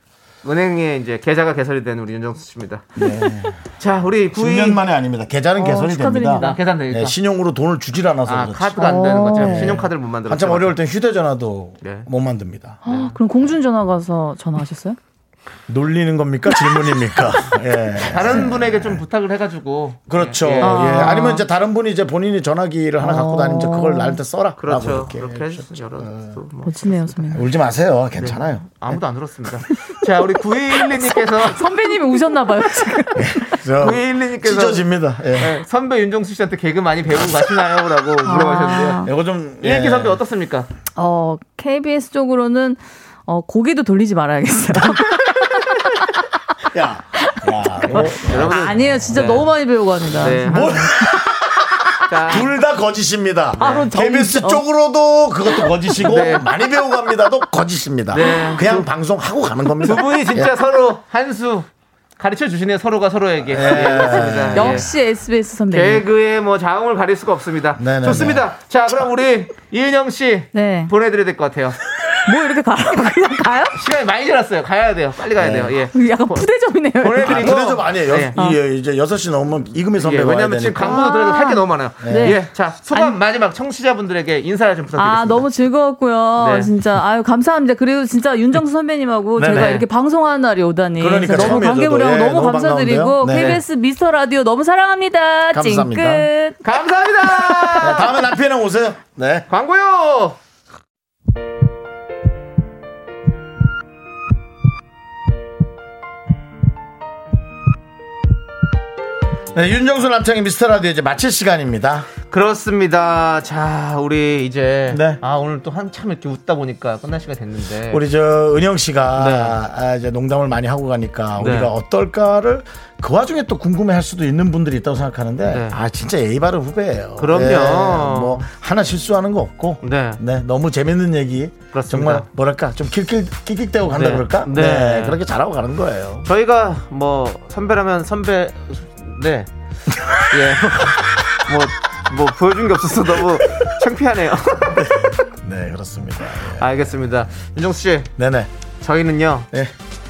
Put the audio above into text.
은행에 이제 계좌가 개설이 된 우리 윤정수 씨입니다. 자, 우리 부인 10년 네. 만에 그 아닙니다. 계좌는 어, 개설이 축하드립니다. 됩니다. 계산 되니까. 네, 신용으로 돈을 주질 않아서 아, 그렇지. 카드가 안 되는 어, 거죠. 네. 신용카드를 못 만들었죠. 한참 어려울 땐 휴대전화도 못 만듭니다. 네. 아, 그럼 공중전화 가서 전화하셨어요? 놀리는 겁니까? 질문입니까? 예. 다른 분에게 좀 부탁을 해가지고 그렇죠. 예. 예. 아. 아니면 이제 다른 분이 이제 본인이 전화기를 하나 갖고 다니면 이제 그걸 나한테 써라. 그렇죠. 라고 예. 그렇게 해주세요. 여러 또 뭐. 멋지네요, 선배님. 울지 마세요. 괜찮아요. 아무도 안 울었습니다. 자, 우리 9212님께서 선배님이 우셨나봐요, 지금. 저 9212님께서 네. 찢어집니다. 예. 선배 윤정수 씨한테 개그 많이 배우고 가시나요? 라고 물어보셨는데요. 이거 좀 예. 이현기 선배 어떻습니까? 어, KBS 쪽으로는 어, 고개도 돌리지 말아야겠어요. 야. 야. 어? 여러분 아니에요, 진짜 네. 너무 많이 배우고 합니다. 네. 뭘? 자, 둘 다 거짓입니다. 아, 바로 정- KBS 어. 쪽으로도 그것도 거짓이고 네. 많이 배우고 갑니다도 거짓입니다. 네. 그냥 방송 하고 가는 겁니다. 예. 아, 두 분이 진짜 서로 한 수 가르쳐 주시네요. 서로가 서로에게. 예, 그렇습니다. 예. 역시 SBS 선배님. 개그에 뭐 자웅을 가릴 수가 없습니다. 네네네. 좋습니다. 자, 그럼 우리 이은영 씨 네. 보내드려야 될 것 같아요. 뭐 이렇게 가라고 그냥 가요? 시간이 많이 지났어요. 가야 돼요. 빨리 가야 돼요. 예. 약간 뭐. 부대접이네요. 보내드리고. 아, 근데 좀 아니에요. 여- 예. 이- 이제 6시 넘으면 이금희 예, 선배 와야 되니까. 왜냐면 지금 광고도 들어도 할게 너무 많아요. 네. 예, 자 소감 마지막 청취자분들에게 인사를 좀 부탁드리겠습니다. 아, 너무 즐거웠고요. 네. 진짜 아유 감사합니다. 그리고 진짜 윤정수 선배님하고 네네. 제가 이렇게 방송하는 날이 오다니 그러니까 진짜 너무 처음이에요, 저도. 관계무량 예, 너무 너무 감사드리고 반가운데요. 네. KBS 미스터 라디오 너무 사랑합니다. 감사합니다. 찡끝. 네, 감사합니다. 다음에 남편이랑 오세요. 네. 광고요. 네, 윤정수 남창의 미스터 라디오 이제 마칠 시간입니다. 그렇습니다. 자 우리 이제 네. 아 오늘 또 한참 이렇게 웃다 보니까 끝날 시간 됐는데 우리 저 은영 씨가 네. 아, 이제 농담을 많이 하고 가니까 네. 우리가 어떨까를 그 와중에 또 궁금해할 수도 있는 분들이 있다고 생각하는데 네. 아 진짜 예의 바른 후배예요. 그럼요. 예, 뭐 하나 실수하는 거 없고 네. 네, 너무 재밌는 얘기. 그렇습니다. 정말 뭐랄까 좀 킬킬 끽끽대고 간다 네. 그럴까? 네. 네. 그렇게 잘하고 가는 거예요. 저희가 뭐 선배라면 선배 네 예. 뭐, 뭐 보여준 게 없어서 너무 창피하네요. 네 그렇습니다. 예. 알겠습니다. 윤정수 씨, 네네. 저희는요 예.